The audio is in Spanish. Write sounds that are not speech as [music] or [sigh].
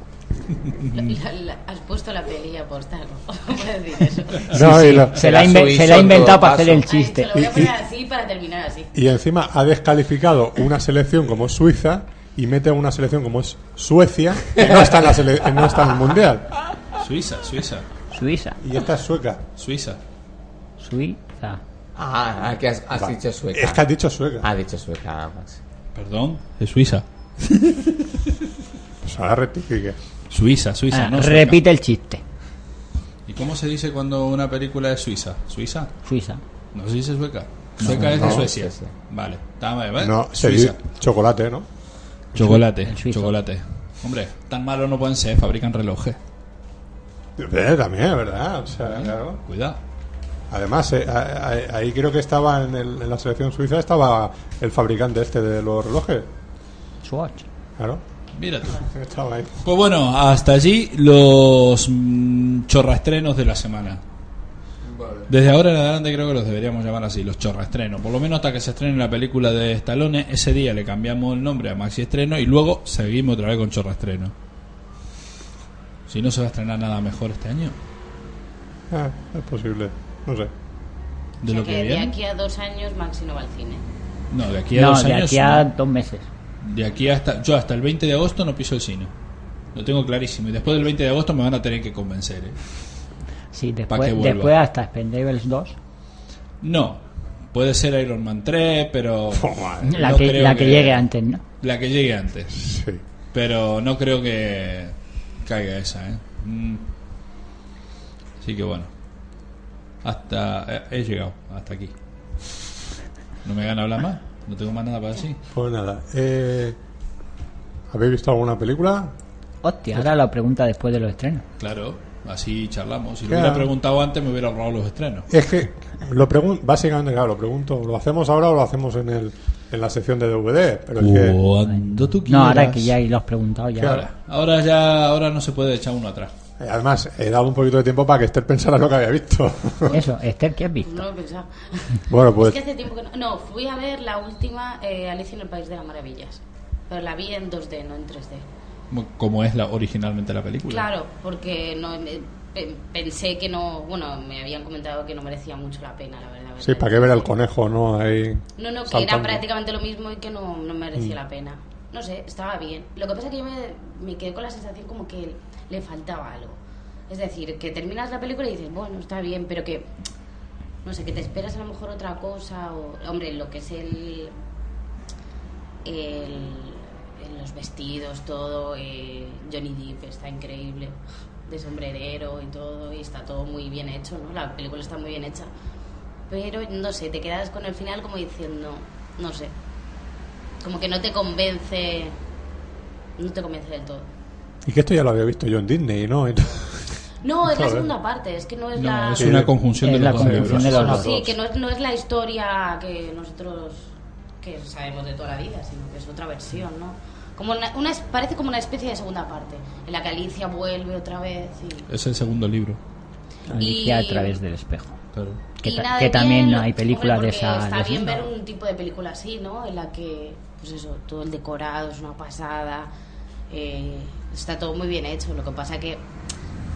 La- la- has puesto la peli a postar, [laughs] ¿no? Puedes decir eso. No, y, la- Se Se la, la inve- suizo se la ha en todo inventado para hacer caso. el Ay, [laughs] te chiste. lo voy Y- a y- poner [laughs] así para terminar así. y encima ha descalificado una selección como Suiza y mete a una selección como es Suecia, que no está en, la sele- [laughs] no está en el mundial. Suiza, Suiza, Suiza, Y esta es sueca. Suiza. Suiza. Ah, ah, que has, has dicho sueca. Ah, Es que has dicho sueca. Has dicho sueca, Max. Perdón, es Suiza. Pues ahora rectifique. Suiza, Suiza, Ah, no. sueca. repite el chiste. ¿Y cómo se dice cuando una película es suiza? ¿Suiza? Suiza. ¿No se dice sueca? Sueca es de no, Suecia. Suecia. Vale. Está mal, ¿vale? No, se Suiza. dice chocolate, ¿no? Chocolate, El suizo. chocolate. Hombre, tan malos no pueden ser, fabrican relojes. Eh, también, es ¿verdad? O sea, claro. Cuidado. Además, eh, a- a- ahí creo que estaba en, el- en la selección suiza estaba el fabricante este de los relojes. Swatch. Claro, Mira tú. estaba ahí. Pues bueno, hasta allí los mm, chorraestrenos de la semana. Desde ahora en adelante creo que los deberíamos llamar así, los chorraestrenos. Por lo menos hasta que se estrene la película de Stallone, ese día le cambiamos el nombre a Maxi Estreno y luego seguimos otra vez con chorraestreno. Si no se va a estrenar nada mejor este año Ah, es posible. No sé. de o sea lo que, que de viene. aquí a dos años Maxi no va al cine. No, de aquí a No, dos de años. aquí a no. dos meses. De aquí hasta. Yo hasta el 20 de agosto no piso el cine. Lo tengo clarísimo. Y después del 20 de agosto me van a tener que convencer. ¿eh? Sí, Pa' que después, vuelva. después hasta Spendables 2. No. Puede ser Iron Man 3, [laughs] pero. Oh, madre. La, no que, creo la que llegue antes, ¿no? La que llegue antes. Sí. Pero no creo que caiga esa, ¿eh? Mm. Así que bueno. Hasta. eh, He he llegado. Hasta aquí. No me gana hablar más. No tengo más nada para decir. Pues nada. eh, ¿Habéis visto alguna película? Hostia, ahora la pregunta después de los estrenos. Claro. Así charlamos. Si lo Claro. hubiera preguntado antes, me hubiera ahorrado los estrenos. Es que lo pregunto, básicamente, claro, lo pregunto, ¿lo hacemos ahora o lo hacemos en, el, en la sección de DVD? Pero es Uh, que, Cuando tú No, ahora quieras. que ya lo has preguntado, ya. Ahora, ahora ya ahora no se puede echar uno atrás. eh, además, he dado un poquito de tiempo para que Esther pensara lo que había visto. [laughs] [laughs] Eso, Esther, ¿qué has visto? No lo he pensado. [laughs] bueno, Es pues que hace tiempo que no. No, fui a ver la última eh, Alicia en el País de las Maravillas. Pero la vi en 2D, no en 3D. Como- Como es la originalmente la película. Claro, porque no me- pe- pensé que no. Bueno, me habían comentado que no merecía mucho la pena, la verdad. sí, verla. ¿para qué ver al conejo, no? Ahí No, no, que saltando. era prácticamente lo mismo y que no, no merecía la pena. No sé, estaba bien. Lo que pasa es que yo me, me quedé con la sensación como que le faltaba algo. Es decir, que terminas la película y dices, bueno, está bien, pero que. No sé, que te esperas a lo mejor otra cosa. O, hombre, lo que es el. el en los vestidos, todo. eh, Johnny Depp está increíble. De sombrerero y todo. Y está todo muy bien hecho, ¿no? La película está muy bien hecha pero no sé, te quedas con el final como diciendo, no sé, como que no te convence, no te convence del todo. Y que esto ya lo había visto yo en Disney, ¿no? [laughs] No, es la Joder. segunda parte, es que no es No, la... es una conjunción Es de la los dos conjunción libros. de los dos. Sí, que no es, no es la historia que nosotros que sabemos de toda la vida, sino que es otra versión, ¿no? Como una, una es- parece como una especie de segunda parte, en la que Alicia vuelve otra vez y... Es el segundo libro. Alicia Y- a través del espejo. Claro. Que, y ta- nada que de también bien, hay películas hombre, de porque esa. Está de bien esa- ver un tipo de película así, ¿no? En la que, pues eso, todo el decorado es una pasada, eh, está todo muy bien hecho. Lo que pasa que,